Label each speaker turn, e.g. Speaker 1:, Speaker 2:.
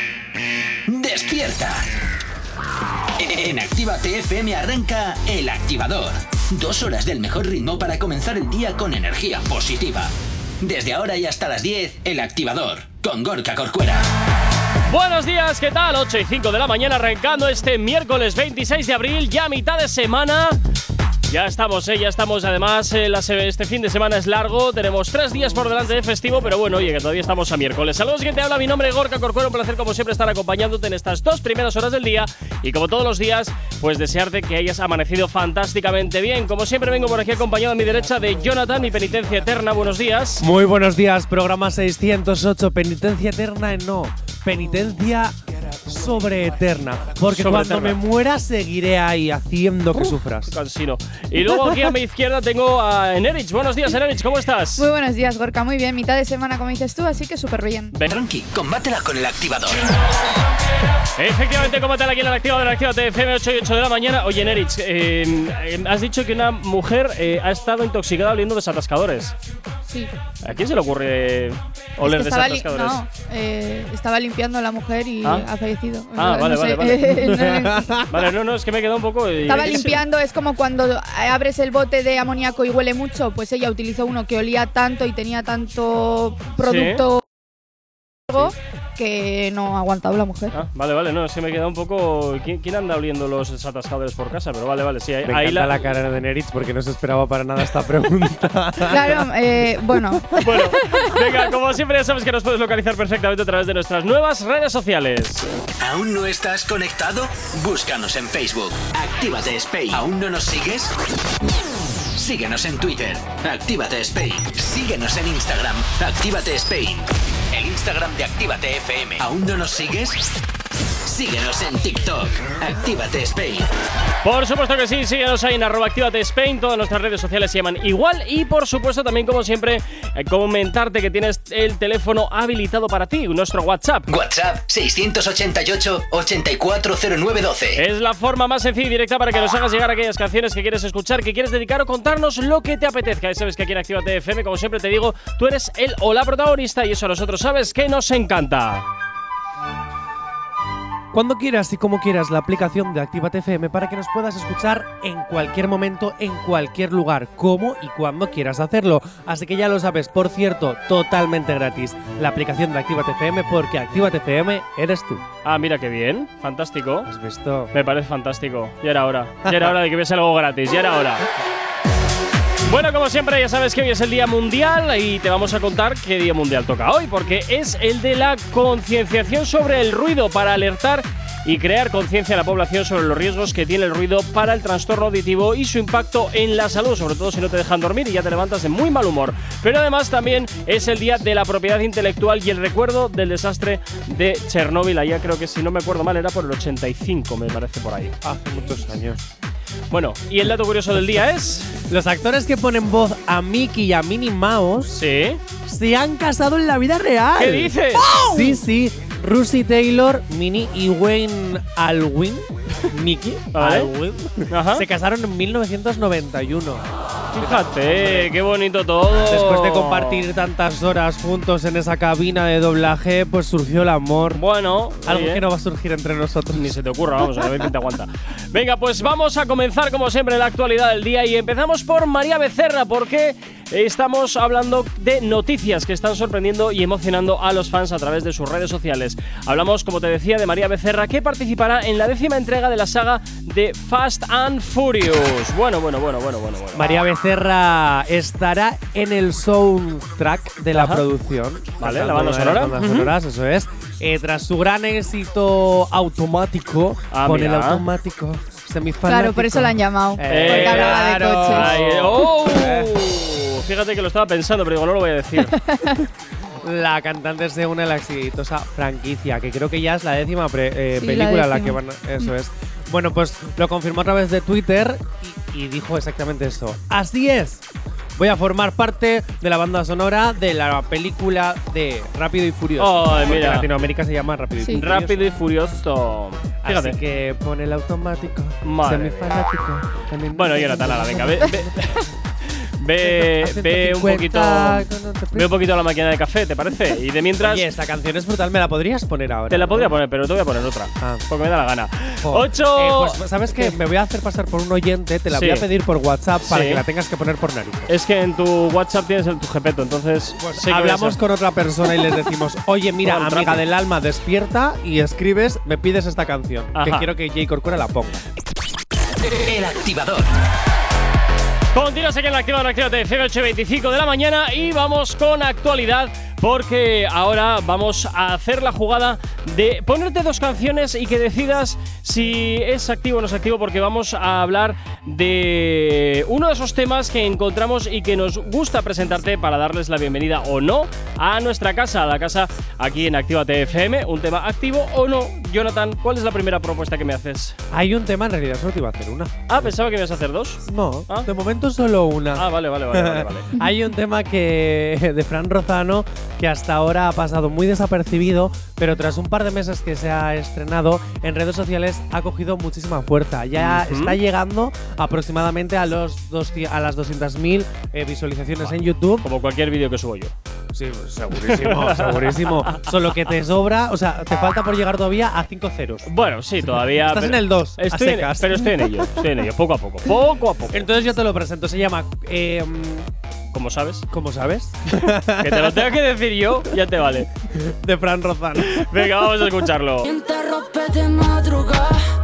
Speaker 1: ¡Despierta! En Actívate FM arranca El Activador. Dos horas del mejor ritmo para comenzar el día con energía positiva. Desde ahora y hasta las 10, El Activador, con Gorka Corcuera.
Speaker 2: Buenos días, ¿qué tal? 8 y 5 de la mañana arrancando este miércoles 26 de abril, ya mitad de semana. Ya estamos, ¿eh? ya estamos. Además, eh, la se- este fin de semana es largo. Tenemos tres días por delante de festivo, pero bueno, oye, que todavía estamos a miércoles. Saludos, que te habla. Mi nombre es Gorka Corcuero. Un placer, como siempre, estar acompañándote en estas dos primeras horas del día. Y como todos los días, pues desearte que hayas amanecido fantásticamente bien. Como siempre, vengo por aquí acompañado a mi derecha de Jonathan, mi penitencia eterna. Buenos días.
Speaker 3: Muy buenos días, programa 608, penitencia eterna, eh, no, penitencia sobre eterna, porque
Speaker 2: Sobre
Speaker 3: cuando
Speaker 2: eterna.
Speaker 3: me muera seguiré ahí haciendo que sufras.
Speaker 2: Cansino. Y luego aquí a mi izquierda tengo a Enerich. Buenos días, Enerich. ¿Cómo estás?
Speaker 4: Muy buenos días, Gorka. Muy bien, mitad de semana, como dices tú, así que súper bien.
Speaker 2: Ven.
Speaker 1: Tranqui, combátela con El Activador.
Speaker 2: Efectivamente, como tal aquí en la activa de la activa de FM 8 y 8 de la mañana. Oye, Nerich, eh, eh, has dicho que una mujer eh, ha estado intoxicada oliendo desatascadores.
Speaker 4: Sí.
Speaker 2: ¿A quién se le ocurre eh,
Speaker 4: Es
Speaker 2: oler
Speaker 4: que estaba, li-
Speaker 2: desatascadores?
Speaker 4: no, eh, estaba limpiando la mujer y
Speaker 2: Ah.
Speaker 4: ha fallecido.
Speaker 2: Ah,
Speaker 4: No
Speaker 2: vale, vale, vale.
Speaker 4: sé. No,
Speaker 2: Vale, no, no, es que me he quedado un poco. eh,
Speaker 4: Estaba limpiando, es como cuando abres el bote de amoníaco y huele mucho, pues ella utilizó uno que olía tanto y tenía tanto producto que no ha aguantado la mujer.
Speaker 2: Ah, vale, vale, no, es que me he quedado un poco. ¿Quién, quién anda oliendo los desatascadores por casa? Pero vale, vale, sí, ahí,
Speaker 3: Me
Speaker 2: ahí
Speaker 3: encanta la... cara de Nerich porque no se esperaba para nada esta pregunta.
Speaker 4: Claro, eh, bueno,
Speaker 2: Bueno, venga, como siempre ya sabes que nos puedes localizar perfectamente a través de nuestras nuevas redes sociales.
Speaker 1: ¿Aún no estás conectado? Búscanos en Facebook. Actívate Spain. ¿Aún no nos sigues? Síguenos en Twitter. Actívate Spain. Síguenos en Instagram. Actívate Spain. El Instagram de Actívate FM. ¿Aún no nos sigues? Síguenos en TikTok. Actívate Spain.
Speaker 2: Por supuesto que sí, síguenos ahí en arroba actívate Spain, todas nuestras redes sociales se llaman igual y por supuesto también como siempre eh, comentarte que tienes el teléfono habilitado para ti, nuestro WhatsApp.
Speaker 1: WhatsApp 688 840912.
Speaker 2: Es la forma más sencilla y directa para que nos hagas llegar aquellas canciones que quieres escuchar, que quieres dedicar o contarnos lo que te apetezca. Ya sabes que aquí en Actívate FM, como siempre te digo, tú eres el o la protagonista y eso a nosotros sabes que nos encanta.
Speaker 3: Cuando quieras y como quieras, la aplicación de Actívate FM para que nos puedas escuchar en cualquier momento, en cualquier lugar, como y cuando quieras hacerlo. Así que ya lo sabes, por cierto, totalmente gratis. La aplicación de Actívate FM porque Actívate FM eres tú.
Speaker 2: Ah, mira qué bien, fantástico.
Speaker 3: ¿Has visto?
Speaker 2: Me parece fantástico. Ya era hora. Ya era hora de que hubiese algo gratis. Ya era hora. Bueno, como siempre, ya sabes que hoy es el Día Mundial y te vamos a contar qué Día Mundial toca hoy, porque es el de la concienciación sobre el ruido para alertar y crear conciencia a la población sobre los riesgos que tiene el ruido para el trastorno auditivo y su impacto en la salud, sobre todo si no te dejan dormir y ya te levantas de muy mal humor. Pero además también es el Día de la Propiedad Intelectual y el recuerdo del desastre de Chernóbil. Allá creo que, si no me acuerdo mal, era por el 85, me parece por ahí.
Speaker 3: Hace muchos años.
Speaker 2: Bueno, y el dato curioso del día es...
Speaker 3: Los actores que ponen voz a Mickey y a Minnie Mouse
Speaker 2: Sí.
Speaker 3: se han casado en la vida real.
Speaker 2: ¿Qué dices?
Speaker 3: Sí, sí. Rusty Taylor, Minnie y Wayne Alwyn. Mickey
Speaker 2: Vale.
Speaker 3: Alwyn.
Speaker 2: Ajá.
Speaker 3: Se casaron en 1991.
Speaker 2: Fíjate, qué bonito todo.
Speaker 3: Después de compartir tantas horas juntos en esa cabina de doblaje, pues surgió el amor.
Speaker 2: Bueno,
Speaker 3: Algo
Speaker 2: oye,
Speaker 3: que no va a surgir entre nosotros.
Speaker 2: ni se te ocurra, vamos, a ver quién te aguanta. Venga, pues vamos a comenzar como siempre la actualidad del día y empezamos por María Becerra porque estamos hablando de noticias que están sorprendiendo y emocionando a los fans a través de sus redes sociales. Hablamos, como te decía, de María Becerra que participará en la décima entrega de la saga de Fast and Furious. Bueno, bueno, bueno, bueno, bueno, bueno.
Speaker 3: María Becerra estará en el soundtrack de la
Speaker 2: Ajá.
Speaker 3: producción.
Speaker 2: Vale,
Speaker 3: Cantando
Speaker 2: la banda
Speaker 3: una de
Speaker 2: sonora.
Speaker 3: las bandas
Speaker 2: Ujú.
Speaker 3: sonoras, eso es. Eh, tras su gran éxito automático,
Speaker 2: Ah,
Speaker 3: con el
Speaker 2: mira.
Speaker 3: automático semifanático.
Speaker 4: claro, por eso la han llamado.
Speaker 3: Eh,
Speaker 4: porque hablaba de
Speaker 3: claro.
Speaker 4: coches.
Speaker 2: Ay, eh, oh. Fíjate que lo estaba pensando, pero digo, no lo voy a decir.
Speaker 3: La cantante se une a la exitosa franquicia, que creo que ya es la décima pre- eh,
Speaker 4: Sí, la
Speaker 3: película la, que
Speaker 4: décima.
Speaker 3: van a- Eso es. Bueno, pues lo confirmó a través de Twitter y, y dijo exactamente eso. Así es. Voy a formar parte de la banda sonora de la película de Rápido y Furioso.
Speaker 2: Ay,
Speaker 3: Porque
Speaker 2: mira.
Speaker 3: En Latinoamérica se llama Rápido
Speaker 4: Sí.
Speaker 3: y Furioso.
Speaker 2: Rápido y furioso. Fíjate.
Speaker 3: Así que pone el automático.
Speaker 2: Madre mía.
Speaker 3: semifanático.
Speaker 2: Bueno, Jonathan, nada, venga, ve, ve- Ve,
Speaker 3: A
Speaker 2: ve un
Speaker 3: 150,
Speaker 2: poquito.
Speaker 3: con otro
Speaker 2: Ve un poquito la máquina de café, ¿te parece? Y de mientras.
Speaker 3: Oye, esta canción es brutal, ¿me la podrías poner ahora?
Speaker 2: Te la podría poner, pero te voy a poner otra.
Speaker 3: Ah.
Speaker 2: Porque me da la gana.
Speaker 3: Joder.
Speaker 2: ¡Ocho!
Speaker 3: Eh, pues, ¿Sabes qué? Me voy a hacer pasar por un oyente, te la
Speaker 2: Sí.
Speaker 3: voy a pedir por WhatsApp para
Speaker 2: Sí.
Speaker 3: que la tengas que poner por nariz.
Speaker 2: es que en tu WhatsApp tienes el tu Gepeto, entonces. sé que
Speaker 3: Pues, Hablamos
Speaker 2: ves-
Speaker 3: con otra persona y les decimos, oye, mira,
Speaker 2: Contrato.
Speaker 3: amiga del alma, despierta y escribes, me pides esta canción, que
Speaker 2: Ajá.
Speaker 3: quiero que J. Corcuera la ponga.
Speaker 1: El activador.
Speaker 2: Continuas aquí en la activa, en de FM 8.25 de la mañana y vamos con actualidad porque ahora vamos a hacer la jugada de ponerte dos canciones y que decidas si es activo o no es activo porque vamos a hablar de uno de esos temas que encontramos y que nos gusta presentarte para darles la bienvenida o no a nuestra casa, a la casa aquí en Activa FM, un tema activo o no. Jonathan, ¿cuál es la primera propuesta que me haces?
Speaker 3: Hay un tema, en realidad solo te iba a hacer una.
Speaker 2: Ah, pensaba que me ibas a hacer dos.
Speaker 3: No,
Speaker 2: ¿Ah?
Speaker 3: de momento solo una.
Speaker 2: Ah, vale, vale, vale, vale. vale.
Speaker 3: Hay un tema que de Fran Rozano que hasta ahora ha pasado muy desapercibido, pero tras un par de meses que se ha estrenado en redes sociales ha cogido muchísima fuerza. Ya
Speaker 2: Ujú.
Speaker 3: está llegando aproximadamente a los dos, a las 200.000 eh, visualizaciones en YouTube.
Speaker 2: Como cualquier vídeo que subo yo.
Speaker 3: Sí, pues, segurísimo, segurísimo. Solo que te sobra, o sea, te falta por llegar todavía a 5 ceros.
Speaker 2: Bueno, sí, todavía.
Speaker 3: Estás en el 2, a
Speaker 2: Estoy en-
Speaker 3: secas.
Speaker 2: pero estoy en ello, estoy en ello, poco a poco, poco a poco.
Speaker 3: Entonces yo te lo presento, se llama eh,
Speaker 2: Como sabes,
Speaker 3: ¿Cómo sabes?
Speaker 2: que te lo tenga que decir yo, ya te vale.
Speaker 3: de Fran Rozano.
Speaker 2: Venga, vamos a escucharlo.
Speaker 5: ¿Quién te rompe de madrugada?